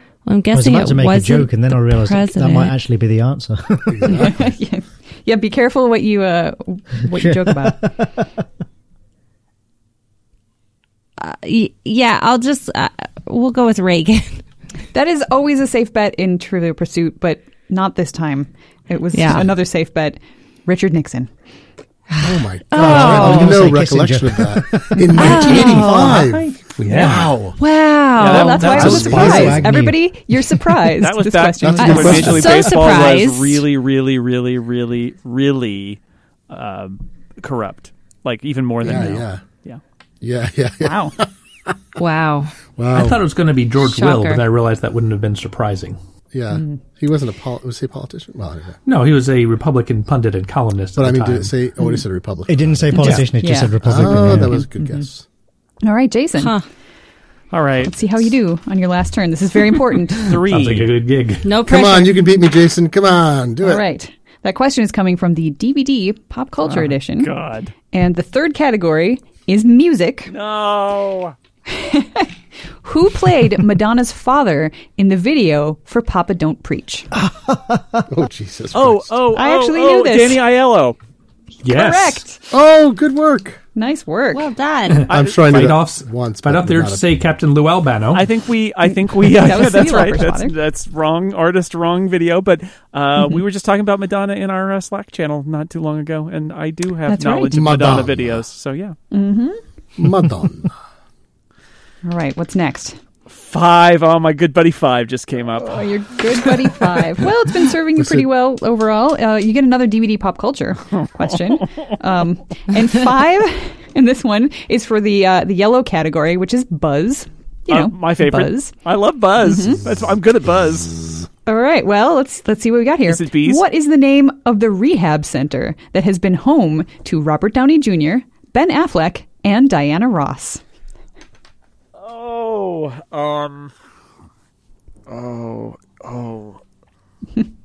Well, I I'm was guessing about it to make a wasn't joke, and then the I realized that- that president. might actually be the answer. yeah. yeah. Be careful what you uh, what you joke about. Y- Yeah, I'll just uh, we'll go with Reagan. That is always a safe bet in Trivial Pursuit, but not this time. It was Yeah. another safe bet. Richard Nixon. Oh my god! I have I was no gonna say recollection of that. In 1985. Wow. Wow. Yeah, Well, that- Oh, that's why I that's was a surprise. surprised. Agnew. Everybody, you're surprised. That was this back question. Uh, when That's a good question. Major League So Baseball was surprised. really, really, really, really, really um corrupt. Like even more than Yeah, now. yeah. Yeah. Yeah, yeah, yeah. Wow. Wow. Wow. I thought it was going to be George Will, Shocker. but I realized that wouldn't have been surprising. yeah. He wasn't a pol- was he a politician? Well, anyway. No, he was a Republican pundit and columnist. But at I the mean, time. did it say? Oh, it said Republican. It didn't say politician, it Yeah. just said Republican. Oh, yeah. that was a good guess. All right, Jason. Huh. All right. Let's see how you do on your last turn. This is very important. Three. Sounds like a good gig. No pressure. Come on, you can beat me, Jason. Come on, do All it. right. That question is coming from the DVD Pop Culture Edition. Oh, God. And the third category is music. No. Who played Madonna's father in the video for Papa Don't Preach? Oh Jesus. Oh, Christ. oh, I oh, actually oh, knew this. Danny Aiello. Yes. Correct. oh, good work. Nice work. Well done. I'm sure I knew Fight that off, once. fight but off there not to a- say Captain Lou Albano. I think we, I think we, uh, That was that's Cyndi right. Lauper's That's, father. that's wrong artist, wrong video. But uh, Mm-hmm. we were just talking about Madonna in our uh, Slack channel not too long ago, and I do have That's right. knowledge of Madonna. Madonna. videos. So yeah, Madonna. All right, what's next? five. Oh, my good buddy five just came up. Oh, your good buddy five. Well, it's been serving you Listen. pretty well overall. Uh, you get another DVD pop culture question, um, and five, and this one is for the uh, the yellow category, which is buzz. You Uh, know, my favorite. Buzz. Mm-hmm. I love Buzz. That's, I'm good at Buzz. All right. Well, let's let's see what we got here. Is it bees? What is the name of the rehab center that has been home to Robert Downey Jr., Ben Affleck, and Diana Ross? Oh, um, oh, oh.